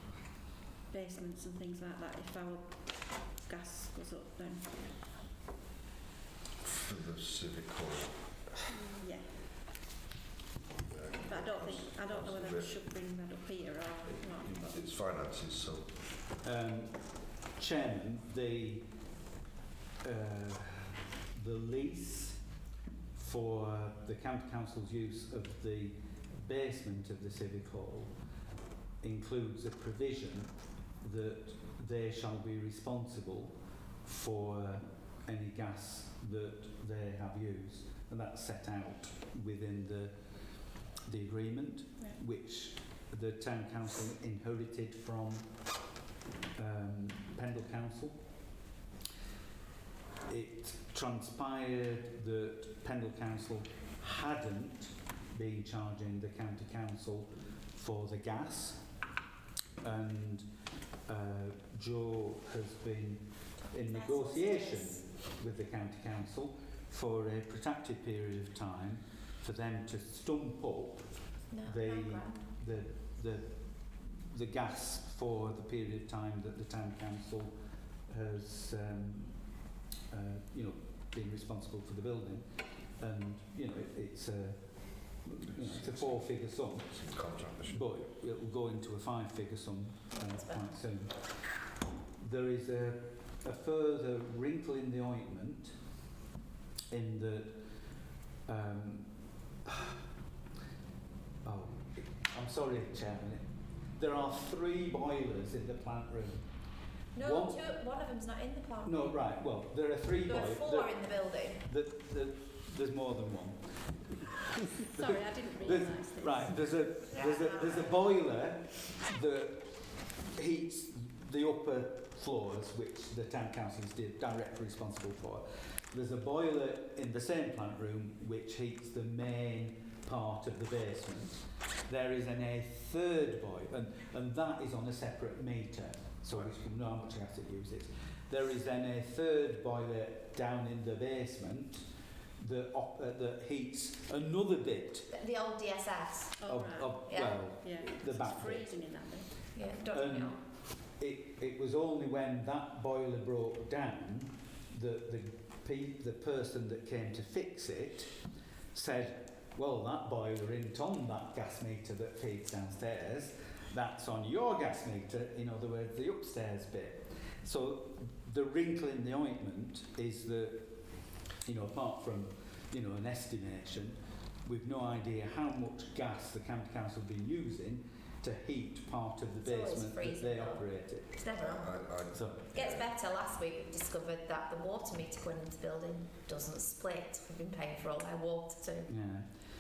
basements and things like that if our gas goes up then for the civic hall. yeah uh, but I don't think I don't know whether I should bring that up here or not but It's finances, so Um, Chairman, the, uh, the lease for the county council's use of the basement of the civic hall includes a provision that they shall be responsible for any gas that they have used and that's set out within the the agreement yeah. which the town council inherited from um, Pendle Council. It transpired that Pendle Council hadn't been charging the county council for the gas and uh, Joe has been in negotiations with the county council for a protracted period of time for them to stump up No, They- nine grand. the, the, the gas for the period of time that the town council has, um, uh, you know, been responsible for the building. And, you know, it, it's a, you know, it's a four-figure sum, it's in contract. They should- but it will go into a five-figure sum uh, quite soon. There is a, a further wrinkle in the ointment in that, um, oh, I'm sorry, Chairman. There are three boilers in the plant room. No, One- two, one of them's not in the plant. No, right, well, there are three There are boilers. four in the building. there's more than one. sorry I didn't There's- realise this Right, there's a, there's a, there's a boiler that heats the upper floors, which the town council is di- directly responsible for. There's a boiler in the same plant room which heats the main part of the basement. There is an a third boiler, and, and that is on a separate meter, so we can know how much gas it uses. There is then a third boiler down in the basement that, op- uh, that heats another bit The, the old DSS. oh, of, right. of Yeah. well, yeah the it's back bit. freezing in that bit Yeah, don't Um, know. It, it was only when that boiler broke down that the pe- the person that came to fix it said, "Well, that boiler isn't on that gas meter that feeds downstairs. That's on your gas meter. In other words, the upstairs bit." So the wrinkle in the ointment is that you know, apart from you know an estimation, we've no idea how much gas the county council have been using to heat part of the It's always basement that freezing, they though. operate it. It's I, never on. I, I, So It gets better. Last week we discovered that the water meter going into the building doesn't split. We've been paying for all our water too. yeah,